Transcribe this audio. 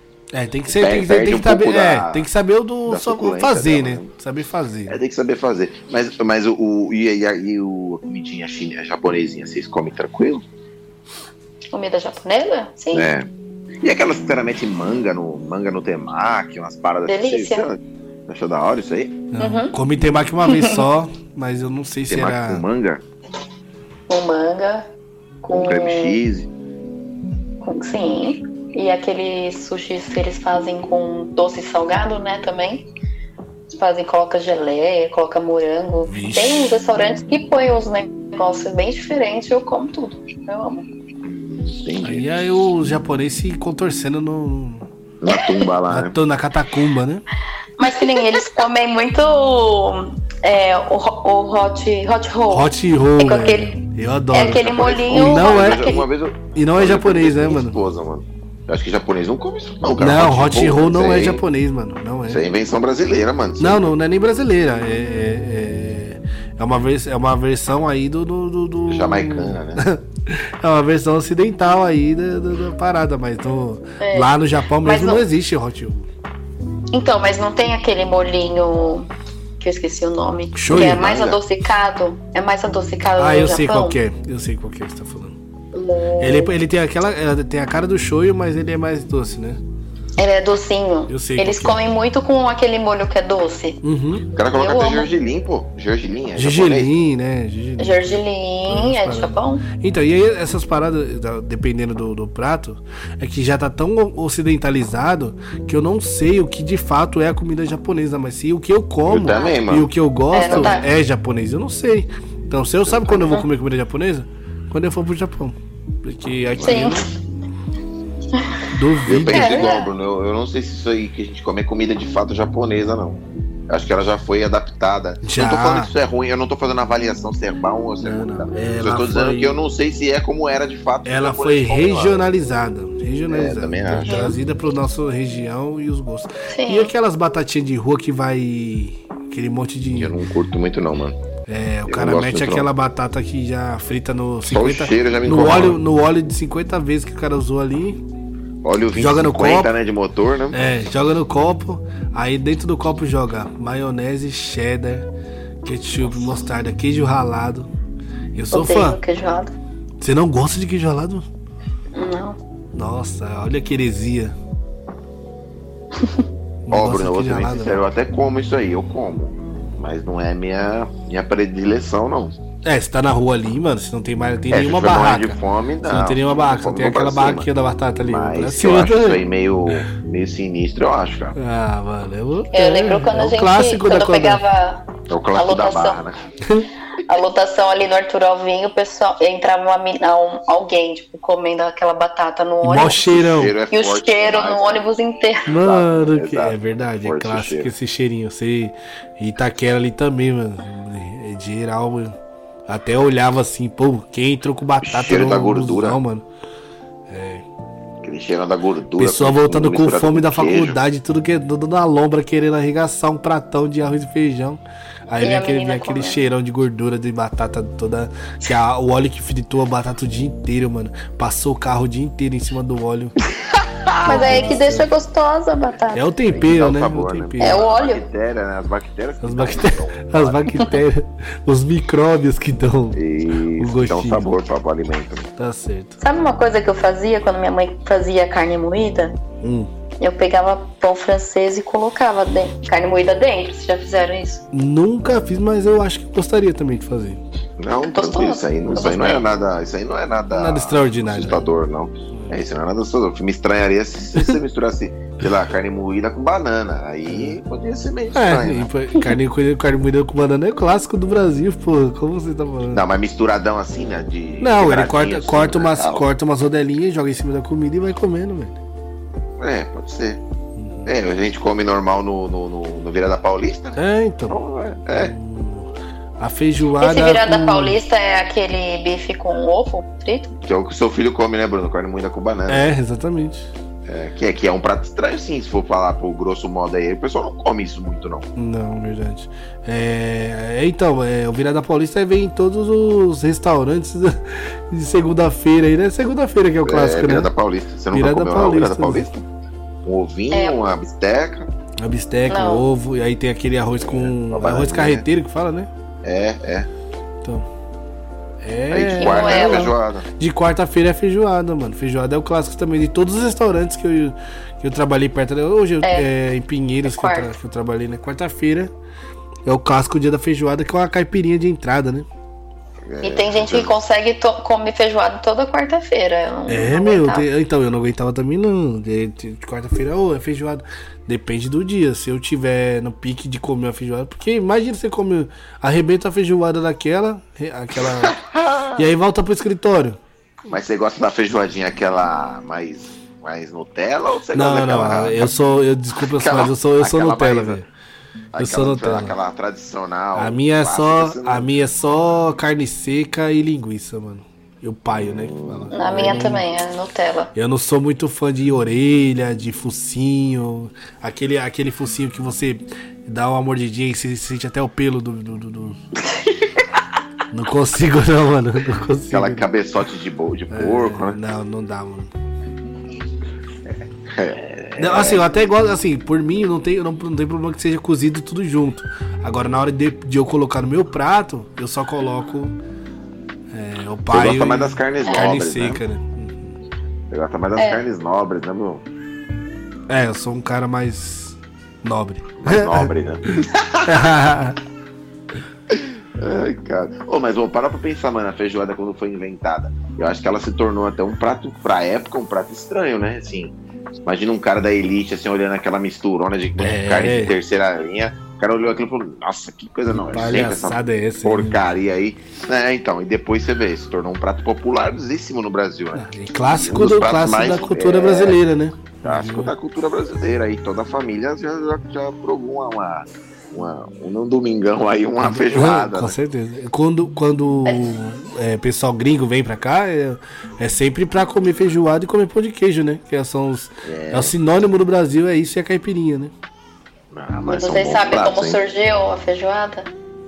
É, tem que ser, tem, que, Perde tem um que saber, pouco é, da- tem que saber o do da só suculência fazer, dela, né? né? Saber fazer. É, tem que saber fazer. Mas, mas o, o- e, e, e o, a comidinha chinesa, japonesinha, vocês comem tranquilo? Comida japonesa? Sim. É. E aquela, sinceramente, manga no, manga no temaki, umas paradas Delícia. Vocês, ah, achou da hora isso aí? Não, Uhum. Comi temaki uma vez só, mas eu não sei se Temaki com era. manga, Com manga. com Com, creme cheese. com- Sim. E aqueles sushis que eles fazem com doce salgado, né? Também. Eles Fazem, coloca geleia, coloca morango. Vixe. Tem uns restaurantes que põem uns negócios bem diferentes. Eu como tudo. Eu amo. Entendi. Aí aí o japonês se contorcendo no, Na tumba lá, na, né? to- na catacumba, né? Mas que nem eles comem muito é, o, ho- o hot, hot roll. Hot roll, É com velho. aquele- Eu é adoro. aquele japonês molinho. come. Não é Eu já- Uma vez eu, E não é japonês, né, mano? Esposa, mano. Eu acho que japonês não come isso, não, cara. tipo, Não, hot roll não isso é aí- japonês, mano. Não Isso é. é invenção brasileira, mano. Isso Não, não, não é nem brasileira. É, é, é, é uma, vers- é uma versão aí do. do, do, do- é Jamaicana, né? É uma versão ocidental aí da, da- da parada, mas no- É. lá no Japão Mas mesmo não, não- existe hot roll. Então, mas não tem aquele molinho que eu esqueci o nome. Shoyu, que é mais nada. adocicado. É mais adocicado Ah, no eu Japão. sei qual que é. Eu sei qual que é que você tá falando. Hum. Ele, ele tem aquela. ela tem a cara do shoyu, mas ele é mais doce, né? Ele é docinho. Eu sei Eles qual que é. comem muito com aquele molho que é doce. Uhum. O cara coloca Eu até amo. gergelim, pô. Gergelim, é japonês. Gergelim, né? Gergelim. Gergelim, é de Parada. Japão? Então, e aí essas paradas, da- dependendo do, do prato, é que já tá tão ocidentalizado que eu não sei o que de fato é a comida japonesa, mas se o que eu como Eu também, mano. e o que eu É, gosto não Uhum. dá. é, japonês, eu não sei. Então, se eu sabe quando eu vou comer comida japonesa? Quando eu for pro Japão. Porque aqui Sim. eu Eu duvido. penso É, igual, é. Bruno. Eu, eu não sei se isso aí que a gente come é comida de fato japonesa, não. Acho que ela já foi adaptada. Já. Não tô falando que isso é ruim, eu não tô fazendo avaliação se é bom ou se é Não, ruim. não. tá? Ela Só tô dizendo foi- que eu não sei se é como era de fato. que Ela os foi japoneses comem lá. regionalizada. Regionalizada. É, também acho. Trazida para nossa região e os gostos. Sim. E aquelas batatinhas de rua que vai. Aquele monte de. Eu não curto muito, não, mano. É, o Eu cara gosto mete muito, aquela batata que já frita no Só o 50. cheiro já me No incomoda. óleo, no óleo de 50 vezes que o cara usou ali. Óleo 20, Joga no 50, copo. né, de motor, né? É, joga no copo. Aí dentro do copo joga maionese, cheddar, ketchup, mostarda, queijo ralado. Eu sou fã. Odeio queijoada. Você não gosta de queijo ralado? Não. Nossa, olha que heresia. Não Ó, gosta Bruno, eu de vou queijo ser bem ralado, sincero, eu até como isso aí, eu como. Mas não é minha, minha predileção, não. não. É, você tá na rua ali, mano, você não tem mais tem É, se nenhuma eu tiver morrendo barraca. de fome, não. Você não tem nenhuma barraca, só Fome tem não aquela pra cima. barraquinha da batata ali. pra Mas eu cima. acho É. isso aí meio, meio sinistro, eu acho, cara. Ah, mano, eu, Eu lembro quando é a o gente. clássico quando da eu Kodak. pegava É o clássico da lotação. barra, né? a lotação ali no Arthur Alvinho, o pessoal entrava uma mina, um- alguém, tipo, comendo aquela batata no E Mó ônibus. cheirão. cheiro é E o forte cheiro demais, no né? ônibus inteiro. Mano, que... Exato. é verdade, é Forte clássico cheiro. esse cheirinho. Você... e Itaquera ali também, mano. É de geral, mano. Até eu olhava assim, pô, quem entrou com batata Cheiro no da gordura. busão, mano. Aquele cheiro da gordura. Pessoal com- voltando com misturado fome da queijo. faculdade, tudo que é tudo na lombra, querendo arregaçar um pratão de arroz e feijão. Aí E vem a aquele, vem menina aquele comendo. cheirão de gordura de batata toda. Que a- o óleo que fritou a batata o dia inteiro, mano. Passou o carro o dia inteiro em cima do óleo. Ah, Mas aí é que deixa gostosa a batata. É o Tem que dar tempero, o né? sabor, o né? tempero. É o As óleo. bactérias, né? As bactérias. que As dão- bactérias, as bactérias, os micróbios que dão. Isso, O dá um gostinho. sabor para o alimento. Tá certo. Sabe uma coisa que eu fazia quando minha mãe fazia carne moída? Hum. Eu pegava pão francês e colocava dentro, carne moída dentro. Vocês já fizeram isso? Nunca fiz, mas eu acho que gostaria também de fazer. Não, É Gostoso. tranquilo, isso aí, não- isso aí não é nada. Isso aí não é nada. Nada extraordinário. Assustador, não. É, isso não é nada assustador. Me estranharia se se você misturasse, sei lá, carne moída com banana. Aí poderia ser meio É, estranho. né? e, pô, carne, com- carne moída com banana é clássico do Brasil, pô. Como você tá falando? Não, mas misturadão assim, né? De Não, ele quebradinho corta, assim, corta, né, umas, tal. corta umas rodelinhas, joga em cima da comida e vai comendo, velho. É, pode ser. É, a gente come normal no, no, no, no Virada Paulista. né? É, então. Então, é, é. A feijoada. Esse virada com- paulista é aquele bife com ovo frito? Que é o que o seu filho come, né, Bruno? Carne moída com banana. É, exatamente. É, que, é, que é um prato estranho, sim, se for falar pro grosso modo aí. O pessoal não come isso muito, não. É Não, verdade. É, então, é, o Virada Paulista vem em todos os restaurantes de segunda-feira aí, né? Segunda-feira que é o clássico, é, né? Virada Paulista. Você nunca Virada comeu não, Virada Paulista, né? Paulista? Um ovinho, É. uma bisteca. A bisteca, Não. o ovo, e aí tem aquele arroz com. uma arroz bananinha. carreteiro que fala, né? É, é. É. Aí de guarda, quarta é moela. feijoada. De quarta-feira é feijoada, mano. Feijoada é o clássico também de todos os restaurantes que eu, que eu trabalhei perto. da- Hoje eu- é, em Pinheiros É que, eu tra- quarta. que eu trabalhei, né? Quarta-feira é o clássico dia da feijoada, que é uma caipirinha de entrada, né? e tem gente que consegue to- comer feijoada toda quarta-feira. Eu não- É, não meu. aguentava. tem- então, eu não aguentava também, não. De, de- de quarta-feira, ô, é feijoada. Depende do dia. Se eu tiver no pique de comer uma feijoada. Porque imagina você come. Arrebenta a feijoada daquela. re- Aquela. e aí volta pro escritório. Mas você gosta da feijoadinha aquela mais, mais Nutella ou você Não, gosta não, não. daquela... Eu sou. Eu, desculpa, eu sou- aquela- mas eu sou, eu sou aquela Nutella, mais- velho. Eu sou Nutella. Aquela tradicional. A minha é só, clássica, assim, você não- a minha é só carne seca e linguiça, mano. Eu paio, né? que fala. Na minha também, é Nutella. Eu não sou muito fã de orelha, de focinho, aquele, aquele focinho que você dá uma mordidinha e você sente até o pelo do. do- do- do- Não consigo não, mano. Não consigo. Aquela cabeçote de, bo... É, de porco, né? Não, não dá, mano. É, Não, assim, eu até gosto, assim, por mim não tem, não, não tem problema que seja cozido tudo junto. Agora, na hora de, de eu colocar no meu prato, eu só coloco é, o pai. Você gosta e- mais das carnes carne nobres, né? seca, né? Você gosta mais das É. carnes nobres, né, meu? É, eu sou um cara mais nobre. Mais nobre, né? Ai, cara. Ô, mas vou parar pra pensar, mano, a feijoada quando foi inventada. Eu acho que ela se tornou até um prato, pra época, um prato estranho, né? Assim, imagina um cara da elite, assim, olhando aquela misturona de É. carne de terceira linha. O cara olhou aquilo e falou, nossa, que coisa não, nojenta essa Palhaçada é essa? hein? porcaria aí. É, então, e depois você vê, se tornou um prato popularíssimo no Brasil, né? Ah, e clássico Um dos do pratos clássico mais- da cultura é, brasileira, né? Clássico da cultura brasileira aí, toda a família já, já, já provou uma, uma, uma- um domingão aí, uma feijoada. Com né? certeza. Quando quando é, pessoal gringo vem pra cá, é, é sempre pra comer feijoada e comer pão de queijo, né? Que são os, é. o sinônimo do Brasil, é isso e a caipirinha, né? Ah, Mas mas são vocês bons sabem pratos, como hein? surgiu a feijoada?